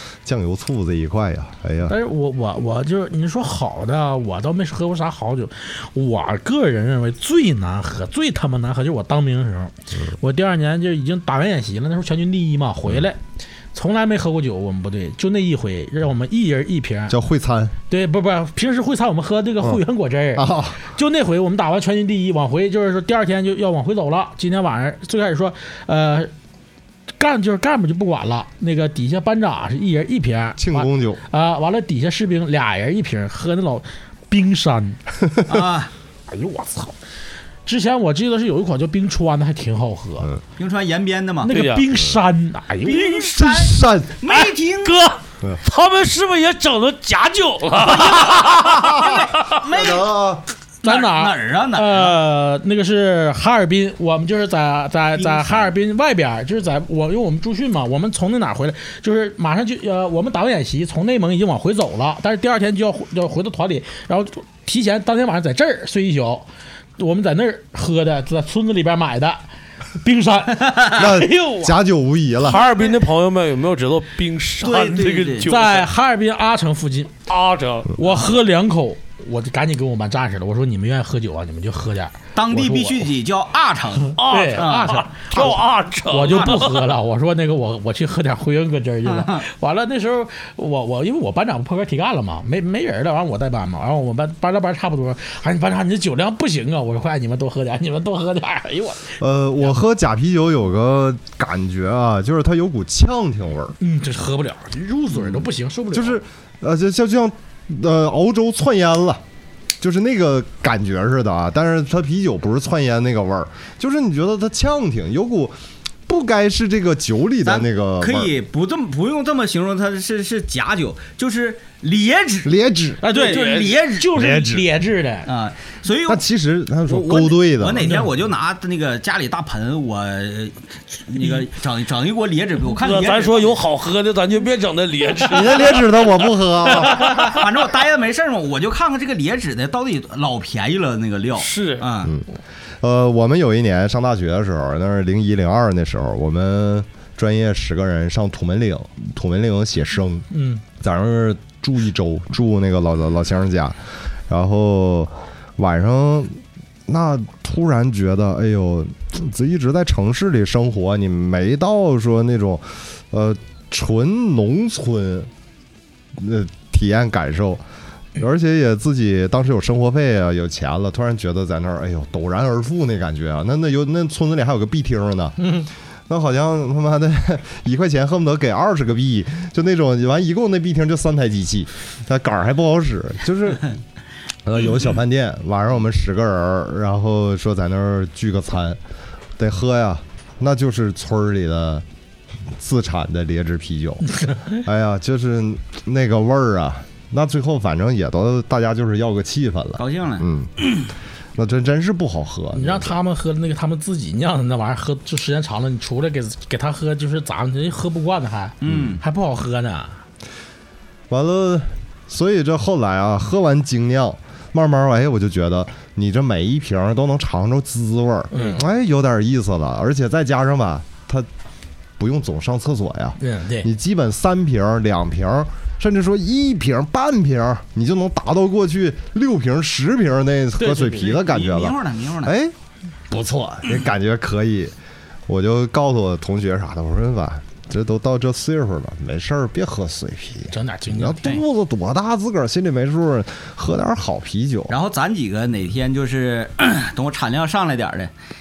酱油醋这一块呀，哎呀，但是我我我就是你说好的啊，我倒没喝过啥好酒。我个人认为最难喝、最他妈难喝就是我当兵的时候，嗯我第二年就已经打完演习了，那时候全军第一嘛，回来从来没喝过酒，我们部队就那一回，让我们一人一瓶。叫会餐对，不不，平时会餐我们喝这个汇源果汁儿，嗯啊，就那回我们打完全军第一，往回就是说第二天就要往回走了。今天晚上最开始说，呃，干就是干部就不管了，那个底下班长是一人一瓶，庆完功酒，啊，完了底下士兵俩人一瓶，喝那老冰山。嗯啊，哎呦我操！之前我记得是有一款叫冰川的，还挺好喝，嗯冰川延边的嘛，那对个呀冰山，哎呦，冰真山善没听 哥嗯，他们是不是也整成假酒了？没啊，在哪哪儿？儿啊哪儿啊？呃，那个是哈尔滨，我们就是在在冰在山哈尔滨外边儿，就是在我因为我们驻训嘛，我们从那哪儿回来，就是马上就呃，我们打完演习从内蒙已经往回走了，但是第二天就要回就要回到团里，然后提前当天晚上在这儿睡一宿，我们在那儿喝的，在村子里边买的冰 山，哎呦那我假酒无疑了 哈。尔滨的朋友们有没有知道冰山这对对个对酒？在哈尔滨阿城附近，阿城，我喝两口，我就赶紧跟我们班战士了，我说你们愿意喝酒啊，你们就喝点儿，当地必须得叫阿城，阿对城，阿城。跳阿啊城，我就不喝了。我说那个我我去喝点回云果汁儿去了。完了那时候我我因为我班长破格提干了嘛，没没人了，完了我带班嘛，然后我们班班到班差不多，哎你班长你这酒量不行啊，我说快你们多喝点，你们多喝点，哎呦我呃，我喝假啤酒有个感觉啊，就是它有股呛挺味儿，嗯这喝不了，入嘴都不行，受不了。就是呃，就像就像呃熬粥窜烟了。就是那个感觉似的啊，但是它啤酒不是窜烟那个味儿，就是你觉得它呛挺，有股不该是这个酒里的咱那个可味儿以不这么不用这么形容，它是是假酒，就是劣质劣质。啊对，就是劣质就是劣质的，啊，所以那其实他说我我勾兑的，我 哪天我就拿那个家里大盆，我呃那嗯个整整一锅椰子，我看哥，椰咱子说有好喝的，咱就别整那劣质。你那劣质的我不喝啊。反正我待着没事儿嘛，我就看看这个椰子的到底老便宜了那个料 是啊，呃，我们有一年上大学的时候，那是零一零二那时候，我们专业十个人上土门岭，土门岭写生，嗯在那儿住一周，住那个老老老先生家，然后晚上那突然觉得，哎呦，这一直在城市里生活，你没到说那种呃纯农村呃体验感受。而且也自己当时有生活费啊，有钱了，突然觉得在那儿，哎呦，陡然而富那感觉啊！那那有那村子里还有个币厅呢，那好像他妈的 一块钱恨不得给二十个币，就那种完一共那币厅就三台机器，它杆儿还不好使，就是。呃，有个小饭店，晚上我们十个人儿，然后说在那儿聚个餐，得喝呀，那就是村儿里的自产的劣质啤酒，哎呀，就是那个味儿啊，那最后反正也都大家就是要个气氛了，高兴了。嗯，那真真是不好喝，你让他们喝那个他们自己酿的那玩意儿喝，就时间长了，你出来给给他喝，就是咱们人家喝不惯的还嗯，还不好喝呢。完了，所以这后来啊，喝完精酿，慢慢儿哎，我就觉得你这每一瓶儿都能尝着滋味儿，嗯哎，有点意思了。而且再加上吧，它不用总上厕所呀，嗯对，你基本三瓶儿、两瓶儿，甚至说一瓶儿、半瓶儿，你就能达到过去六瓶儿、十瓶儿那喝水啤的感觉迷迷了。糊呢，迷糊呢。哎，不错，这感觉可以。我就告诉我同学啥的，我说吧，这都到这岁数了，没事儿别喝水啤。整点精你要酿。肚子多大，自个儿心里没数，喝点好啤酒。然后咱几个 哪天就是等我产量上来点儿的，